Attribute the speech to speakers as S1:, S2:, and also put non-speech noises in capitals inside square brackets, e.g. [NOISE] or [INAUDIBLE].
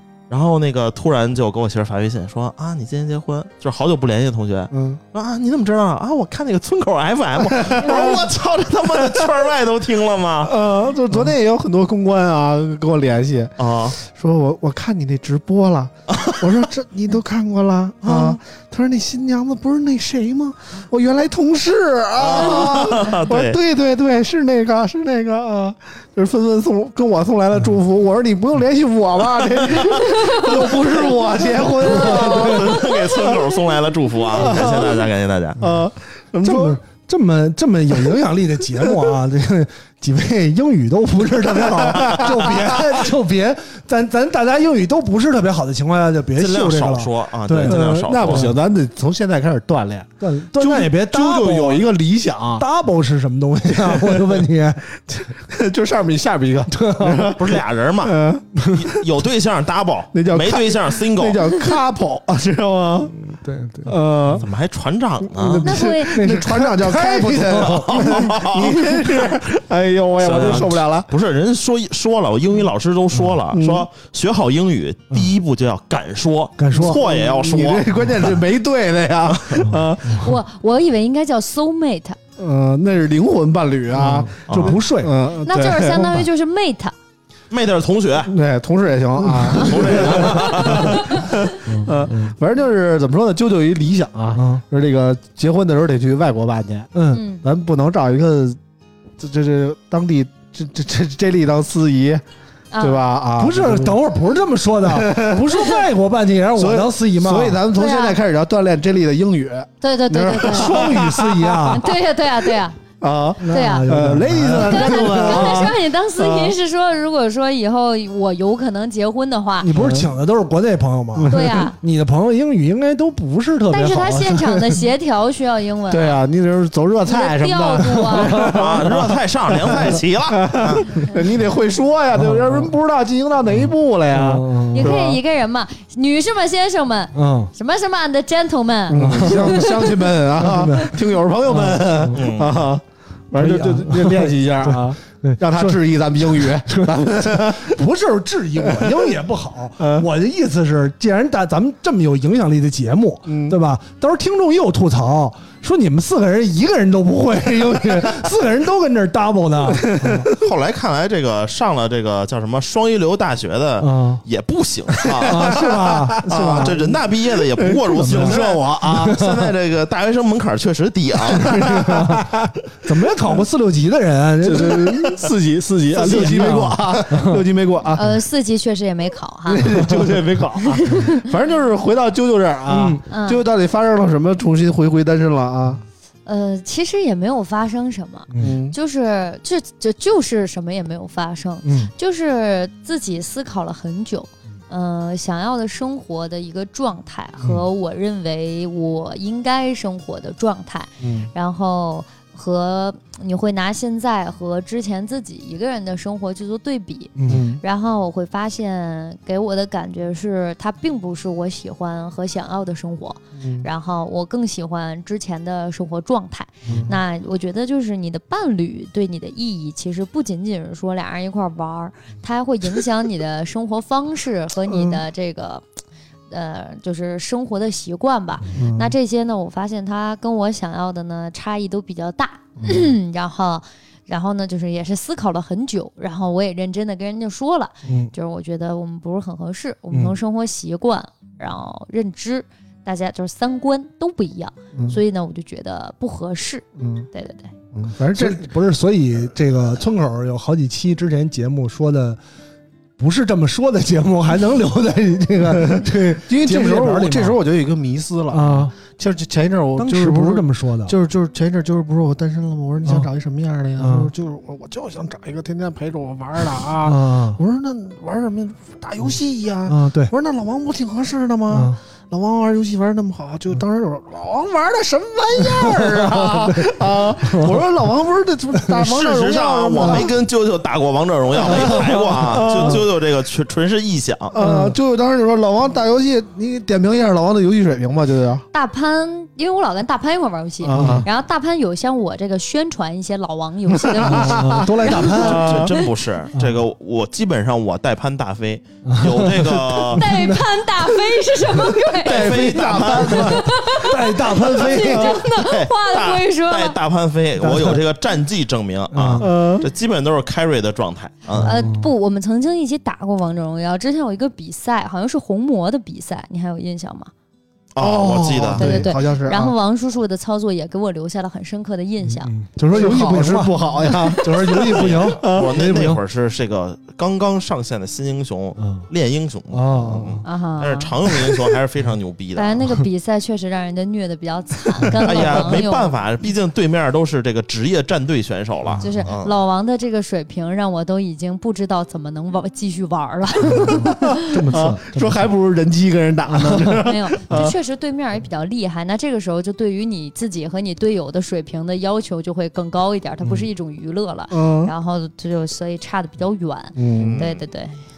S1: 然后那个突然就给我媳妇儿发微信说啊，你今天结婚，就是好久不联系的同学
S2: 嗯，
S1: 说啊，你怎么知道啊？啊我看那个村
S2: [LAUGHS]
S1: 口 FM，我说我操，这他妈的圈儿外都听
S2: [LAUGHS]
S1: 了吗？
S2: 呃，就昨天也有很多公关啊跟我联系，
S1: 啊，
S2: 说我我看你那直播 [LAUGHS] 了，我说这你都看过了啊
S1: 啊？
S2: 他说那新娘子不是那谁吗？我原来同事啊， [LAUGHS] 我说
S1: 对
S2: 对对对，是那个是那个啊，就是纷纷送跟我送来了祝福。我说你不用联系我吧， [LAUGHS] 这又不是我结婚 [LAUGHS] 啊
S1: 给村口送来了祝福
S2: [LAUGHS]
S1: 啊，感谢大家，感谢大家。
S2: 啊，怎么
S3: 这
S2: 说
S3: 么？这么这么有影响力的节目
S2: [LAUGHS]
S3: 啊，这个几位英语都不是特别好，就别就别，咱咱大家英语都不是特别好的情况下，就别
S1: 尽
S3: 秀
S1: 量
S3: 这个
S1: 少
S3: 了。
S1: 说啊，
S3: 对
S1: 尽量少说。
S2: 那不行，咱得从现在开始锻炼。
S3: 但但那也别
S2: 啾啾
S3: double
S2: 有一个理想啊，
S3: double 是什么东西
S2: [LAUGHS]
S3: 啊？我就问你，
S2: 就上面下边一个，
S1: [LAUGHS] 不是俩人嘛，
S2: 嗯，
S1: 有对象 double，
S2: [LAUGHS] 那叫
S1: 没对象 single，
S2: 那叫 couple，知 [LAUGHS] 道吗？
S3: 对对，
S2: 呃，
S1: 怎么还船长呢？
S4: 那会
S2: 那是船长叫
S1: [LAUGHS]
S2: captain，你真是，哎呦喂，我真受不了了。
S1: 不是，人家说说了，我英语老师都说了，
S2: 嗯
S1: 说学好英语第一步就要敢说，
S3: 敢说
S1: 错也要说
S2: 你。这关键是没对 [LAUGHS] 的呀，啊，
S4: 我我以为应该叫 soul mate，
S2: 呃，那是灵魂伴侣啊，
S3: 就不睡。
S2: 嗯，
S4: 那就是
S2: 对
S4: 相当于就是 mate，
S1: 妹子同学，
S2: [LAUGHS] 对，同事也行啊， [LAUGHS] 同事也行，嗯，反正就是怎么说呢，啾啾一理想啊，
S3: 啊，
S2: 说这个结婚的时候得去外国办去，
S3: 嗯，
S4: 嗯，
S2: 咱不能找一个这这这当地这这这这里当司仪，
S4: 啊
S2: 对吧？？啊，
S3: 不是，等会儿不是这么
S2: [LAUGHS]
S3: 说的，不是说外国办去也让
S2: 所
S3: 我
S2: 以
S3: 当司仪吗？
S2: 所以咱们从现在开始要锻炼这里的英语
S4: 啊对啊对对
S2: [LAUGHS]
S4: 对对，，
S3: 双语司仪啊
S4: [LAUGHS] 对呀对呀对呀。
S2: 啊。
S4: 对啊
S3: 那有点
S2: 呃
S3: 难
S2: ，ladies and
S4: 刚才
S2: gentlemen
S4: 刚才
S2: 啊，
S4: 说你当司仪是说，如果说以后我有可能结婚的话，
S3: 你不是请的都是国内朋友吗？
S2: 嗯
S4: 对呀、
S3: 你的朋友英语应该都不是特别好啊。
S4: 但是他现场的协调需要英
S2: [LAUGHS]
S4: 文，
S2: 对啊，你得是走热
S4: 你的
S2: 菜什
S4: 调
S2: 么
S4: 度啊，
S1: 啊，热菜上，凉菜齐
S2: [LAUGHS]
S1: 了。
S2: 的， [LAUGHS] 你得会说呀，对不对？要不然不知道进行到哪一步了呀。
S3: 嗯
S4: 你
S2: 是
S4: 可
S2: 吧
S4: 以一个人嘛，女士们、先生们，
S3: 嗯，
S4: 什么什么 and gentlemen，、
S2: 嗯 [LAUGHS] 乡乡亲们啊， [LAUGHS] 听友朋友
S3: 嗯
S2: 们啊， [LAUGHS] 反正就就就练习一下啊，
S3: 对
S2: 让他质疑咱们英语。啊
S3: 不是质疑
S2: [LAUGHS]
S3: 我，英语也不好。
S2: 嗯
S3: 我的意思是，既然大咱们这么有影响力的节目，
S2: 嗯
S3: 对吧？到时候听众又吐槽说你们四个人一个人都不会 [LAUGHS] 英语，四个人都跟这儿 double 呢。
S1: 后来看来，这个上了这个叫什么双一流大学的
S3: 嗯
S1: 也不行
S2: [LAUGHS]
S1: 啊。
S3: 啊，是吧？是
S1: 啊
S3: 吧？，
S1: 这人大毕业的也不过如
S2: [LAUGHS]
S1: 此。你说我啊， [LAUGHS] 现在这个大学生门槛确实低啊。
S3: 怎么也考过四六级的人，
S2: 这
S3: 这
S2: 这四级四级啊，
S3: 四级
S2: 六级没过啊，六级没过啊，
S4: 呃，四级确实也没考哈。
S2: [LAUGHS] 啾啾也没搞啊。 [LAUGHS] 反正就是回到啾啾这儿啊， [LAUGHS]
S4: 嗯
S2: 啾，啾到底发生了什么？重新回归单身了啊？
S4: 呃，其实也没有发生什么，
S2: 嗯
S4: 就是就就就是什么也没有发生，
S3: 嗯
S4: 就是自己思考了很久，
S2: 嗯
S4: 呃，想要的生活的一个状态和我认为我应该生活的状态，
S3: 嗯
S4: 然后和你会拿现在和之前自己一个人的生活去做对比，
S3: 嗯
S4: 然后我会发现，给我的感觉是，它并不是我喜欢和想要的生活，
S2: 嗯
S4: 然后我更喜欢之前的生活状态。
S3: 嗯
S4: 那我觉得，就是你的伴侣对你的意义，其实不仅仅是说俩人一块儿玩儿，
S3: 嗯
S4: 它还会影响你的生活方式和你的这个。呃，就是生活的习惯吧。
S3: 嗯
S4: 那这些呢，我发现它跟我想要的呢差异都比较大。[CLEARS THROAT]
S3: 嗯
S4: 然后，然后呢，就是也是思考了很久，然后我也认真的跟人家说了，
S3: 嗯
S4: 就是我觉得我们不是很合适，我们
S3: 嗯
S4: 从生活习惯，然后认知，大家就是三观都不一样，
S3: 嗯
S4: 所以呢，我就觉得不合适。
S3: 嗯
S4: 对对对，
S3: 嗯，反正这不是，所以这个村口有好几期之前节目说的。不是这么说的节目，还能留在
S2: [LAUGHS]
S3: 这个这
S2: 因为这时
S3: 节目列表里
S2: 候
S3: 嘛
S2: 这时候我就有一个迷思了，
S3: 啊？
S2: 就是前一阵儿我
S3: 当
S2: 就
S3: 时
S2: 是
S3: 不
S2: 是
S3: 是这么说的，
S2: 就是就是前一阵儿就是不是我单身了吗？我说你想
S3: 嗯
S2: 找一什么样的呀？
S3: 嗯
S2: 他说就是我我就想找一个天天陪着我玩儿的啊。
S3: 啊
S2: [LAUGHS] 我说那玩什么呀？打游戏呀、
S3: 啊，对
S2: 我说那老王不挺合适的吗？
S3: 啊，
S2: 老王玩游戏玩得那么好，就当时就说老王玩的什么玩意儿 [LAUGHS] 啊 [LAUGHS] 啊！我说老王不是这这打王者
S1: [LAUGHS] 事
S2: 荣
S1: 实上啊，
S2: 耀
S1: 我
S2: 吗
S1: 没跟啾啾打过王者荣耀，没排
S2: [LAUGHS]
S1: 过啊。就啾啾这个纯纯是臆想，
S2: 呃，就当时就说老王打游戏，你点评一下老王的游戏水平吧，就是啊
S4: 大潘，因为我老跟大潘一块儿玩游戏。
S2: 啊
S4: 然后大潘有像我这个宣传一些老王游戏的故事， [LAUGHS]
S3: 啊都来打潘啊，
S1: 这真不是这个。我基本上我代攀大飞，有这个
S4: 带潘大飞是什么鬼？
S1: 带飞大潘，
S2: [LAUGHS]
S3: 带大潘飞，
S2: 啊
S1: 对
S4: 话都不会说
S1: 带
S4: 了。
S1: 大潘飞，我有这个战绩证明
S3: 嗯
S1: 啊。
S2: 嗯
S1: 这基本都是 carry 的状态啊。
S4: 呃，不，我们曾经一起打过王者荣耀，之前有一个比赛，好像是红魔的比赛，你还有印象吗？
S1: 哦，我记得
S4: 对对对
S2: 好像是啊。
S4: 然后王叔叔的操作也给我留下了很深刻的印象。
S3: 嗯就是说游戏不
S2: 好是
S3: 行吧
S2: 不好 [LAUGHS] 呀，
S3: 就是游戏不行，
S1: 我那
S3: 游戏不
S1: 那
S3: 行
S1: 会儿是这个刚刚上线的新英雄
S3: 嗯
S1: 练英雄，嗯
S3: 哦，
S4: 啊哈！
S1: 但是常用英雄还是非常牛逼的啊。
S4: 反正那个比赛确实让人家虐的比较惨，跟
S1: 哎
S4: 老
S1: 呀，
S4: 王
S1: 没
S4: 有
S1: 办法，毕竟对面都是这个职业战队选手了。
S4: 就是
S1: 嗯
S4: 老王的这个水平，让我都已经不知道怎么能玩继续玩了。
S3: 这么
S2: 啊
S3: 次，
S2: 说还不如人机跟人打呢。
S4: 没有，
S1: 啊
S4: 就确实对面也比较厉害。那这个时候，就对于你自己和你队友的水平的要求就会更高一点，它不是一种娱乐了。
S2: 嗯
S4: 然后就所以差的比较远。
S2: [LAUGHS] 嗯
S4: 对对对，